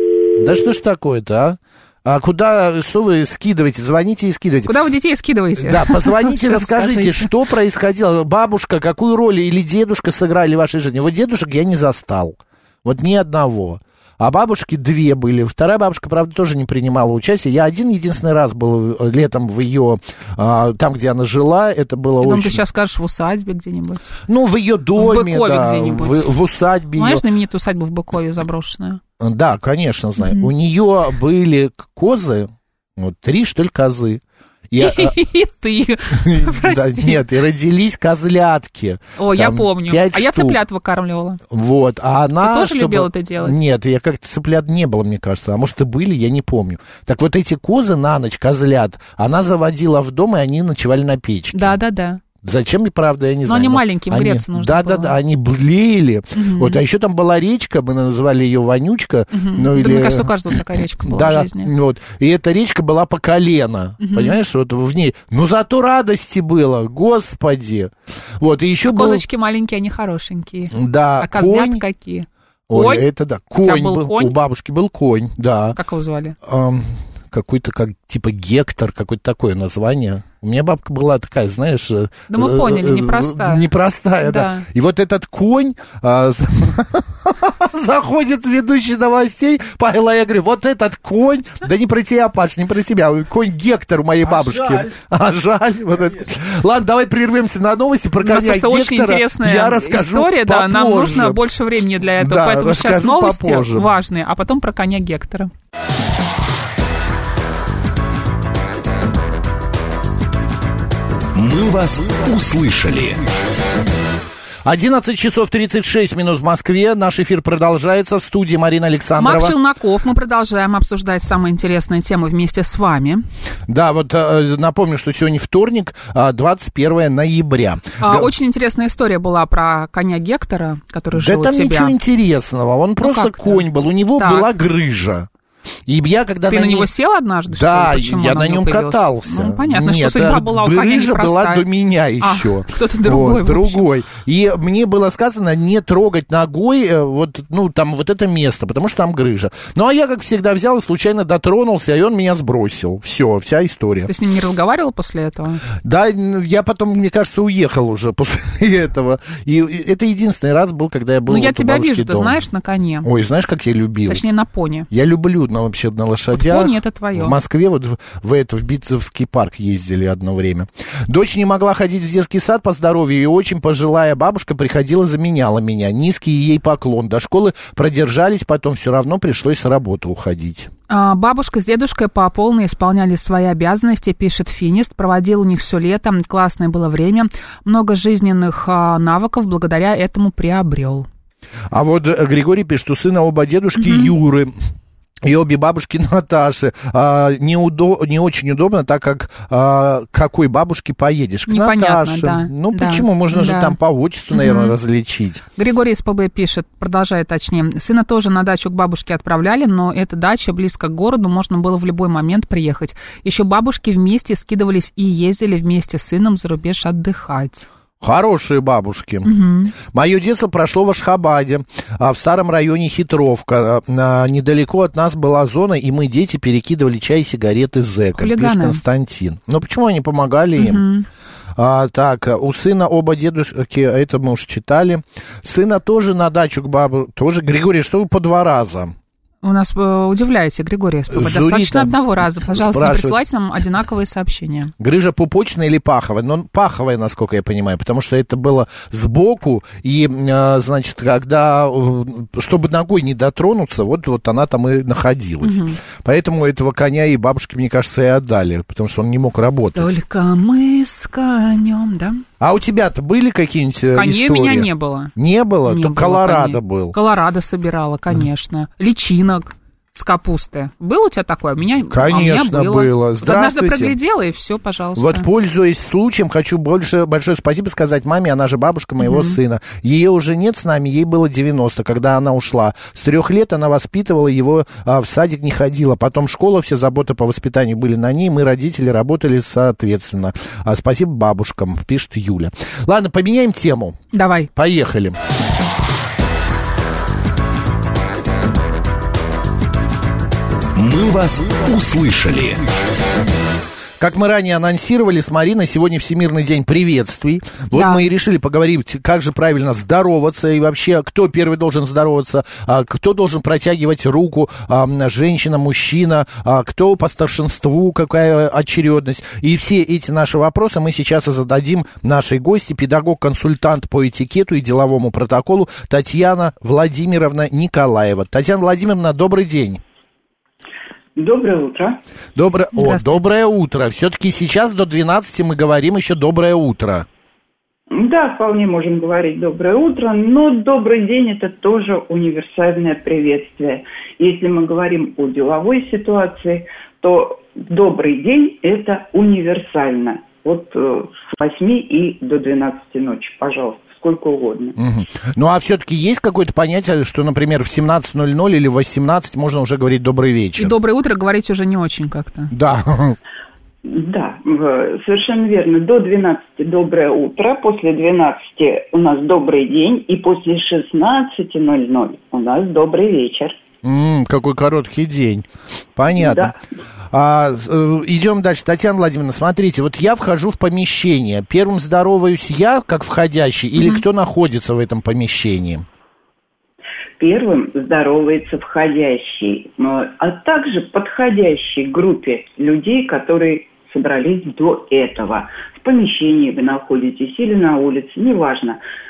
Да что ж такое-то, а? А куда, что вы скидываете? Звоните и скидывайте. Куда вы детей скидываете? Да, позвоните, Сейчас расскажите, что происходило. Бабушка, какую роль или дедушка сыграли в вашей жизни? Вот дедушек я не застал. Вот ни одного. А бабушки две были. Вторая бабушка, правда, тоже не принимала участия. Я один единственный раз был э, летом в ее, а, там, где она жила. Это было Я думаю, очень... ты сейчас скажешь в усадьбе где-нибудь. Ну, в ее доме, Быкове да, где-нибудь. в, в усадьбе. её. Знаешь знаменитую усадьбу в Быкове заброшенную? Да, конечно, знаю. У нее были к- козы, вот три, что ли, козы. Я, э, И ты. Да, Прости. нет, и родились козлятки. О, я Там помню. пять А я штук. цыплят выкармливала. Вот, а она... тоже чтобы- любил это делать? Нет, я как-то цыплят не было, мне кажется. А может, и были, я не помню. Так вот эти козы на ночь, козлят, она заводила в дом, и они ночевали на печке. Да-да-да. Зачем, и правда, я не Но знаю. Ну, они маленькие, в Грецию нужно Да, да, было. да, они блеяли. Вот, а еще там была речка, мы называли ее Вонючка. Ну, Да, или... Мне кажется, у каждого такая речка была Да, Ну, в жизни. вот. И эта речка была по колено, понимаешь, вот в ней. Но зато радости было, господи. Вот, и еще был... Козочки маленькие, они хорошенькие. Да, А ну, конь. козлят какие? Ой, Конь? это да. тебя Конь был был. конь? У бабушки был конь, да. Как его звали? Ам, какой-то как типа Гектор, какое-то такое название. У меня бабка была такая, знаешь... э, Да мы э, поняли, э, непростая. Непростая, да. Да. И вот этот конь а, за- заходит ведущий новостей, Павел, а я говорю, вот этот конь, да не про тебя, Паш, не про тебя, конь Гектор у моей бабушки. жаль. А жаль. Вот это. Ладно, давай прервемся на новости про У нас коня просто очень Гектора. интересная Я расскажу история, да, нам попозже. нужно больше времени для этого, Да, поэтому сейчас расскажу новости попозже. важные, а потом про коня Гектора. «Мы вас услышали». 11 часов 36 минут в Москве. Наш эфир продолжается. В студии Марина Александрова. Марк Челноков, мы продолжаем обсуждать самые интересные темы вместе с вами. Да, вот э, напомню, что сегодня вторник, а, 21 ноября. А, Да- Очень интересная история была про коня Гектора, который да жил там у тебя. Ну ничего интересного. Он просто как-то. конь был. У него Так. была грыжа. И я когда Ты на него сел однажды, что ли? Да, Почему я он на нем появился? катался. Ну, понятно, Нет, что судьба а была у коня Грыжа была непростая. А, до меня еще. кто-то другой, в общем. другой. И мне было сказано не трогать ногой э, вот, ну, там, вот это место, потому что там грыжа. Ну, а я, как всегда, взял и случайно дотронулся, и он меня сбросил. Все, вся история. Ты с ним не разговаривал после этого? Да, н- я потом, мне кажется, уехал уже после этого. И это единственный раз был, когда я был ну, я вот у тебя бабушки вижу, ты дома. знаешь, на коне. Ой, знаешь, как я любил? Точнее, на пони. Я люблю на, вообще на лошадях. пони это твоё. В Москве вот в, в эту, в Битцевский парк ездили одно время. Дочь не могла ходить в детский сад по здоровью, и очень пожилая бабушка приходила, заменяла меня. Низкий ей поклон. До школы продержались, потом все равно пришлось с работы уходить. А, Бабушка с дедушкой по полной исполняли свои обязанности, пишет Финист. Проводил у них все лето, классное было время. Много жизненных а, навыков благодаря этому приобрел. А вот э, Григорий пишет, у сына оба дедушки Юры. И обе бабушки Наташи. А, неудо- не очень удобно, так как а, к какой бабушке поедешь? К Непонятно, Наташе. да, ну да, почему? Можно же да. там по отчеству, наверное, различить. Григорий из ПБ пишет, продолжает точнее. Сына тоже на дачу к бабушке отправляли, но эта дача близко к городу, можно было в любой момент приехать. Еще бабушки вместе скидывались и ездили вместе с сыном за рубеж отдыхать. Хорошие бабушки. Мое детство прошло в Ашхабаде, а, в старом районе Хитровка. А, а, Недалеко от нас была зона, и мы, дети, перекидывали чай и сигареты зэкам, пишет Хулиганы. Константин. Но почему они помогали им? А, так, а, у сына оба дедушки, а это мы уже читали. Сына тоже на дачу к бабу, тоже, Григорий, что вы по два раза? У нас э, удивляете, Григорий из ПБ. Зурита Достаточно одного раза. Пожалуйста, не спрашивает. присылайте нам одинаковые сообщения. Грыжа пупочная или паховая? Ну, паховая, насколько я понимаю, потому что это было сбоку, и, э, значит, когда, э, чтобы ногой не дотронуться, вот, вот она там и находилась. Поэтому этого коня и бабушке, мне кажется, и отдали, потому что он не мог работать. Только мы с конем, да? А у тебя-то были какие-нибудь э, Коней истории? у меня не было. Не было? Не было Только Колорадо коней. был. Колорадо собирала, конечно. Личинок с капусты. Было у тебя такое? У меня, а у меня Конечно, было. было. Вот однажды Здравствуйте. проглядела, и все, пожалуйста. Вот, пользуясь случаем, хочу больше, большое спасибо сказать маме, она же бабушка моего сына. Ее уже нет с нами, ей было 90, когда она ушла. С трех лет она воспитывала его, а, в садик не ходила. Потом школа, все заботы по воспитанию были на ней, мы, родители, работали соответственно. А, спасибо бабушкам, пишет Юля. Ладно, поменяем тему. Давай. Поехали. «Мы вас услышали». Как мы ранее анонсировали с Мариной, сегодня Всемирный день приветствий. Вот Да. мы и решили поговорить, как же правильно здороваться и вообще, кто первый должен здороваться, а, кто должен протягивать руку, а, м, женщина, мужчина, а, кто по старшинству, какая очередность. И все эти наши вопросы мы сейчас и зададим нашей гости, педагог-консультант по этикету и деловому протоколу Татьяна Владимировна Николаева. Татьяна Владимировна, добрый день. Доброе утро. Доброе, о, Здравствуйте. доброе утро. Все-таки сейчас до 12 мы говорим еще доброе утро. Да, вполне можем говорить доброе утро, но добрый день это тоже универсальное приветствие. Если мы говорим о деловой ситуации, то добрый день это универсально. Вот э, с 8 и до 12 ночи, пожалуйста, сколько угодно. Мгм. Ну а все-таки есть какое-то понятие, что, например, в 17.00 или в 18 можно уже говорить добрый вечер. И доброе утро говорить уже не очень как-то. Да. Да, э, совершенно верно. До 12 доброе утро, после 12 у нас добрый день, и после 16.00 у нас добрый вечер. М, какой короткий день. Понятно. А, идем дальше. Татьяна Владимировна, смотрите, вот я вхожу в помещение. Первым здороваюсь я, как входящий, или кто находится в этом помещении? Первым здоровается входящий, но- а также подходящей группе людей, которые собрались до этого. В помещении вы находитесь или на улице, неважно.